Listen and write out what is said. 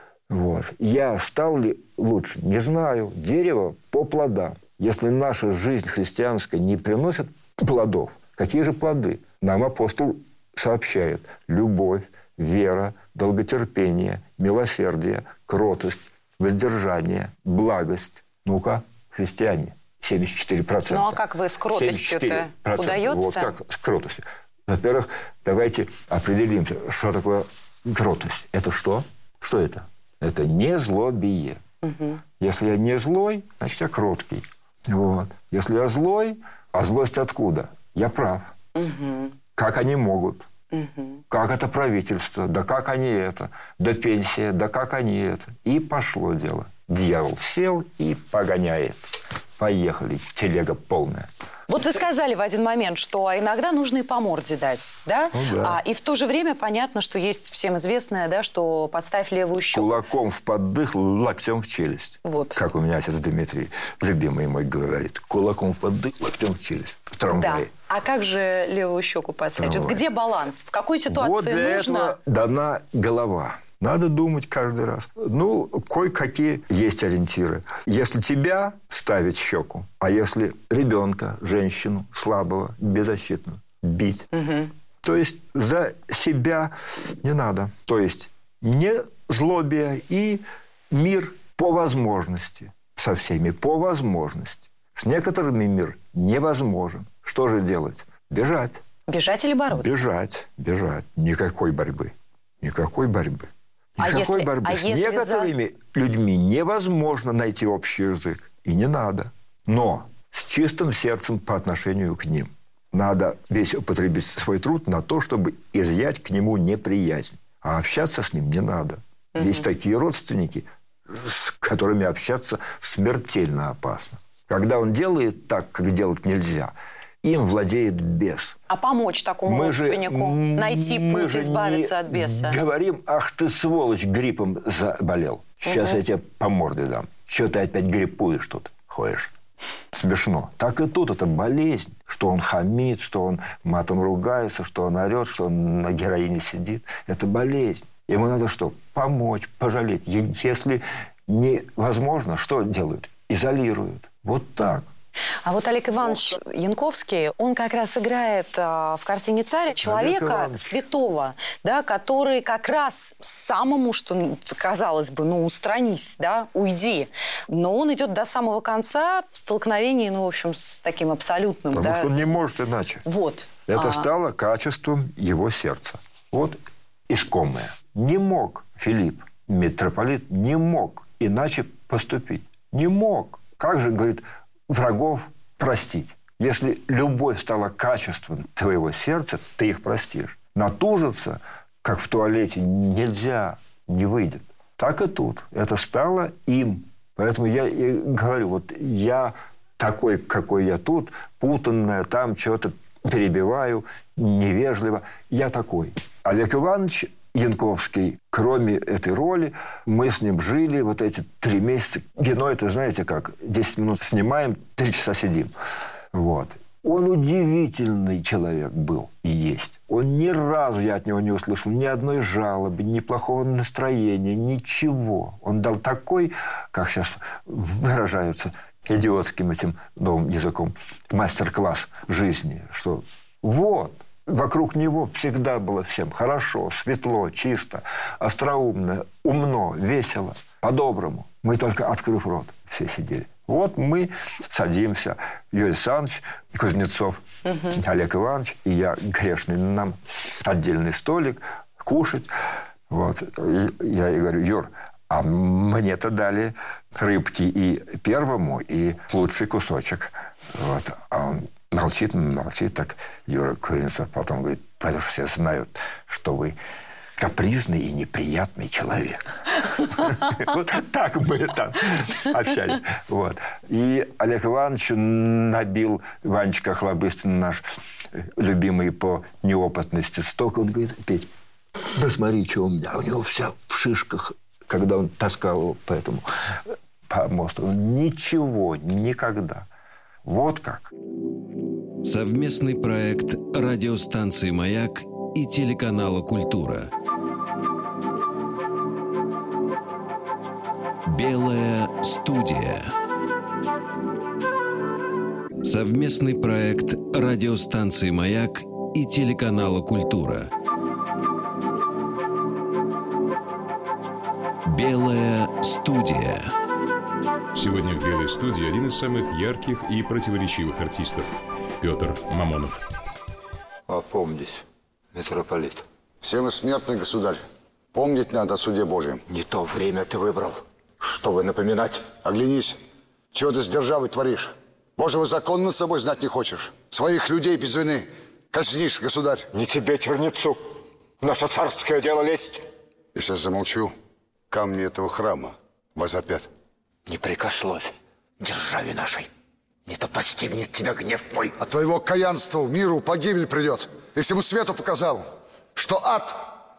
Вот. Я стал ли лучше? Не знаю. Дерево по плодам. Если наша жизнь христианская не приносит плодов, какие же плоды? Нам апостол сообщает любовь, вера, долготерпение, милосердие, кротость, воздержание, благость. Ну-ка, христиане, 74%. Ну а как вы с кротостью-то удается? Вот как с кротостью. Во-первых, давайте определимся, что такое кротость. Это что? Что это? Это не злобие. Угу. Если я не злой, значит, я кроткий. Вот. Если я злой, а злость откуда? Я прав. Угу. Как они могут? Угу. Как это правительство? Да как они это? Да пенсия? Да как они это? И пошло дело. Дьявол сел и погоняет. Поехали, телега полная. Вот вы сказали в один момент, что иногда нужно и по морде дать, да? Ну, да. А, и в то же время понятно, что есть всем известное, да, что подставь левую щеку. Кулаком в поддых, локтем в челюсть. Вот. Как у меня отец Дмитрий, любимый мой, говорит. Кулаком в поддых, локтем в челюсть. В трамвае. Да. А как же левую щеку подставить? Вот где баланс? В какой ситуации вот для нужно? Этого дана голова. Надо думать каждый раз. Ну, кое-какие есть ориентиры. Если тебя ставить щеку, а если ребенка, женщину, слабого, беззащитного, бить. Угу. То есть за себя не надо. То есть не злобие и мир по возможности. Со всеми по возможности. С некоторыми мир невозможен. Что же делать? Бежать. Бежать или бороться? Бежать, бежать. Никакой борьбы. Никакой борьбы. А Никакой если, борьбы. А С некоторыми за... людьми невозможно найти общий язык. И не надо. Но с чистым сердцем по отношению к ним. Надо весь употребить свой труд на то, чтобы изъять к нему неприязнь. А общаться с ним не надо. Угу. Есть такие родственники, с которыми общаться смертельно опасно. Когда он делает так, как делать нельзя – им владеет бес. А помочь такому мы родственнику же, найти мы путь же избавиться от беса? Говорим, ах ты сволочь, гриппом заболел. Сейчас угу. я тебе по морде дам. Что ты опять гриппуешь тут, ходишь? Смешно. Так и тут это болезнь. Что он хамит, что он матом ругается, что он орет, что он на героине сидит. Это болезнь. Ему надо что? Помочь, пожалеть. Если невозможно, что делают? Изолируют. Вот так. А вот Олег Иванович Янковский, он как раз играет а, в картине «Царь» человека святого, да, который как раз самому, что казалось бы, ну, устранись, да, уйди. Но он идет до самого конца в столкновении, ну, в общем, с таким абсолютным, Потому да. что он не может иначе. Вот. Это а... стало качеством его сердца. Вот искомое. Не мог Филипп, митрополит, не мог иначе поступить. Не мог. Как же, говорит, врагов простить? Если любовь стала качеством твоего сердца, ты их простишь. Натужиться, как в туалете, нельзя, не выйдет. Так и тут. Это стало им. Поэтому я и говорю, вот я такой, какой я тут, путанная там, что-то перебиваю, невежливо. Я такой. Олег Иванович Янковский, кроме этой роли, мы с ним жили вот эти три месяца. Кино это, знаете как, 10 минут снимаем, 3 часа сидим. Вот. Он удивительный человек был и есть. Он ни разу, я от него не услышал ни одной жалобы, ни плохого настроения, ничего. Он дал такой, как сейчас выражаются идиотским этим новым языком, мастер-класс жизни, что вот, Вокруг него всегда было всем хорошо, светло, чисто, остроумно, умно, весело, по-доброму. Мы только, открыв рот, все сидели. Вот мы садимся, Юрий Александрович Кузнецов, угу. Олег Иванович и я грешный. Нам отдельный столик, кушать. Вот. И я и говорю, Юр, а мне-то дали рыбки и первому, и лучший кусочек. Вот. А он молчит, молчит, так Юра Кузнецов потом говорит, потому что все знают, что вы капризный и неприятный человек. Вот так мы там общались. Вот. И Олег Иванович набил Ванечка Хлобыстин, наш любимый по неопытности, столько. Он говорит, Петь, посмотри, что у меня. У него вся в шишках, когда он таскал его по этому по мосту. Ничего, никогда. Вот как. Совместный проект радиостанции «Маяк» и телеканала «Культура». Белая студия. Совместный проект радиостанции «Маяк» и телеканала «Культура». Студии» один из самых ярких и противоречивых артистов – Петр Мамонов. Опомнись, митрополит. Все мы смертный государь. Помнить надо о суде Божьем. Не то время ты выбрал, чтобы напоминать. Оглянись. Чего ты с державой творишь? Божьего закона над собой знать не хочешь. Своих людей без вины казнишь, государь. Не тебе, черницу, наше царское дело лезть. Если я замолчу, камни этого храма возопят. Не прикословь державе нашей. Не то постигнет тебя гнев мой. От твоего каянства миру погибель придет. Если ему свету показал, что ад